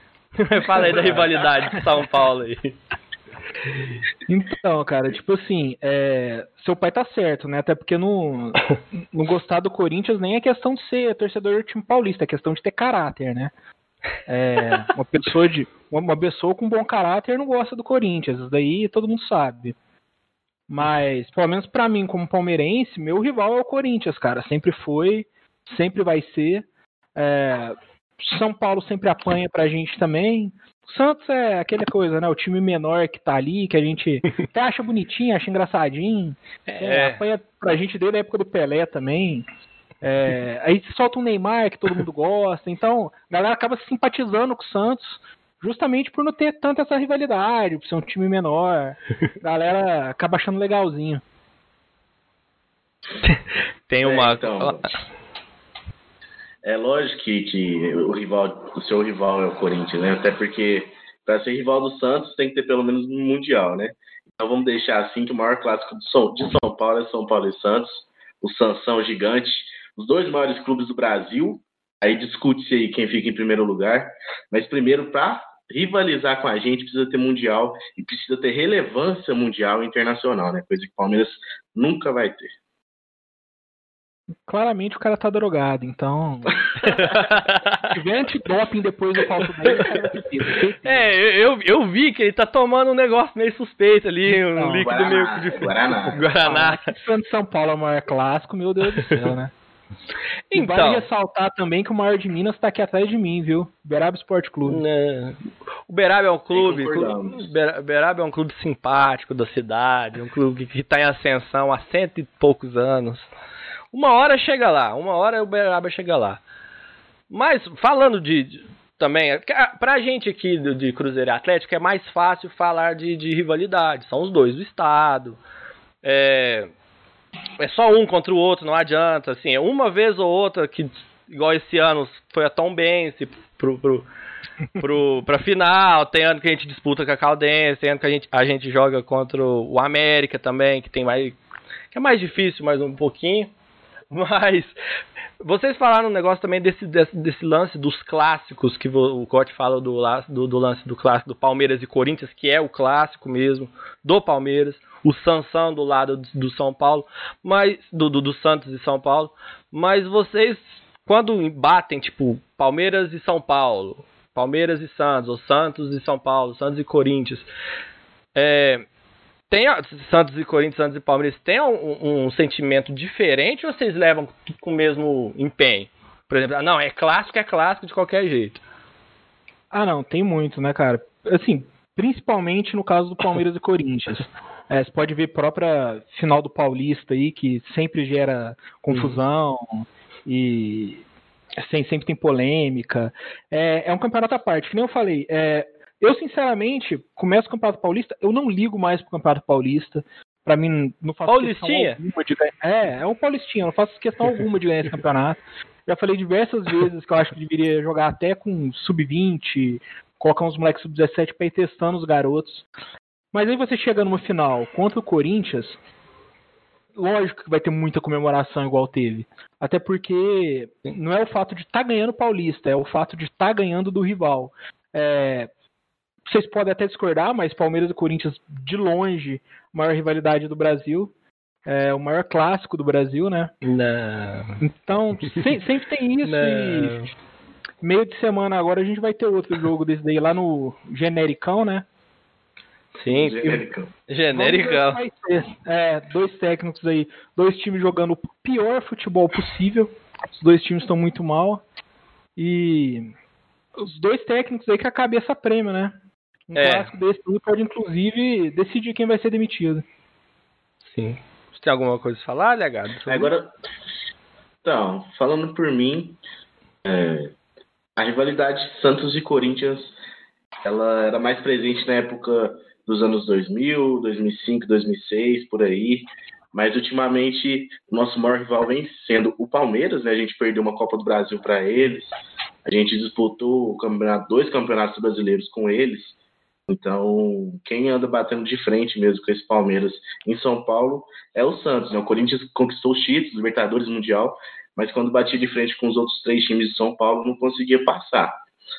Fala aí da rivalidade de São Paulo aí. Então, cara, tipo assim, é, seu pai tá certo, né? Até porque no, no gostar do Corinthians nem é questão de ser torcedor do time paulista, é questão de ter caráter, né? É, uma pessoa de uma pessoa com bom caráter não gosta do Corinthians, isso daí todo mundo sabe. Mas, pelo menos para mim, como palmeirense, meu rival é o Corinthians, cara. Sempre foi, sempre vai ser. É, São Paulo sempre apanha pra gente também. O Santos é aquela coisa, né? O time menor que tá ali, que a gente até acha bonitinho, acha engraçadinho. É. É, apanha pra gente desde a época do Pelé também. É, aí solta um Neymar que todo mundo gosta. Então, a galera acaba se simpatizando com o Santos justamente por não ter tanta essa rivalidade, por ser um time menor. A galera acaba achando legalzinho. Tem uma. É, então, é lógico que, que o rival, o seu rival é o Corinthians, né? Até porque para ser rival do Santos tem que ter pelo menos um mundial, né? Então vamos deixar assim que o maior clássico de São Paulo é São Paulo e Santos, o Sansão gigante os dois maiores clubes do Brasil. Aí discute-se aí quem fica em primeiro lugar. Mas primeiro, para rivalizar com a gente, precisa ter mundial e precisa ter relevância mundial e internacional, né? Coisa que o Palmeiras nunca vai ter. Claramente o cara tá drogado, então. Se tiver antidoping depois do falso dele, É, eu, eu vi que ele tá tomando um negócio meio suspeito ali, um líquido Guaraná, meio de Guaraná. Guaraná. De São Paulo é o maior clássico, meu Deus do céu, né? Então, e vale ressaltar também que o maior de Minas está aqui atrás de mim, viu? Beraba Esporte Clube. Né? O Beraba é um clube. Beraba é um clube simpático da cidade, um clube que está em ascensão há cento e poucos anos. Uma hora chega lá, uma hora o Beraba chega lá. Mas falando de, de também, pra gente aqui de, de Cruzeiro Atlético é mais fácil falar de, de rivalidade. São os dois do estado. É, é só um contra o outro, não adianta. Assim, é uma vez ou outra que, igual esse ano, foi a Tom Bense pro, pro, pro, pra final. Tem ano que a gente disputa com a Caldense, tem ano que a gente, a gente joga contra o América também, que tem mais. que é mais difícil, mais um pouquinho. Mas vocês falaram um negócio também desse, desse, desse lance dos clássicos, que o Cote fala do, do, do, lance do clássico do Palmeiras e Corinthians, que é o clássico mesmo, do Palmeiras o Sansão do lado do São Paulo, mas do, do, do Santos e São Paulo, mas vocês quando batem tipo Palmeiras e São Paulo, Palmeiras e Santos, ou Santos e São Paulo, Santos e Corinthians, é, tem Santos e Corinthians, Santos e Palmeiras tem um, um, sentimento diferente ou vocês levam com o mesmo empenho? Por exemplo, ah, não, é clássico, é clássico de qualquer jeito. Ah, não, tem muito, né, cara? Assim, principalmente no caso do Palmeiras e Corinthians. É, você pode ver própria final do Paulista aí, que sempre gera confusão uhum. e sempre tem polêmica. É, é, um campeonato à parte, que nem eu falei. É, Eu, sinceramente, começo o Campeonato Paulista, eu não ligo mais pro Campeonato Paulista. Pra mim, não faço Paulistinha? questão alguma de ganhar. É, é um Paulistinha, eu não faço questão alguma de ganhar esse campeonato. Já falei diversas vezes que eu acho que deveria jogar até com sub-20, colocar uns moleques sub-17 pra ir testando os garotos. Mas aí você chega numa final contra o Corinthians, lógico que vai ter muita comemoração igual teve. Até porque não é o fato de estar tá ganhando o Paulista, é o fato de estar tá ganhando do rival. É, vocês podem até discordar, mas Palmeiras e Corinthians, de longe, maior rivalidade do Brasil. É o maior clássico do Brasil, né? Não. Então, se, sempre tem isso. Não. E meio de semana agora a gente vai ter outro jogo desse daí lá no Genericão, né? Sim. Vai ser. É, dois técnicos aí, dois times jogando o pior futebol possível. Os dois times estão muito mal. E os dois técnicos aí que a cabeça prêmio, né? Um É. clássico desse aí pode, inclusive, decidir quem vai ser demitido. Sim. Você tem alguma coisa a falar, legado? Agora, então, falando por mim, é, a rivalidade Santos e Corinthians, ela era mais presente na época dos anos 2000, 2005, 2006, por aí. Mas ultimamente nosso maior rival vem sendo o Palmeiras, né? A gente perdeu uma Copa do Brasil para eles. A gente disputou campeonato, dois campeonatos brasileiros com eles. Então, quem anda batendo de frente mesmo com esse Palmeiras em São Paulo é o Santos. Né? O Corinthians conquistou os títulos, Libertadores Mundial, mas quando batia de frente com os outros três times de São Paulo não conseguia passar.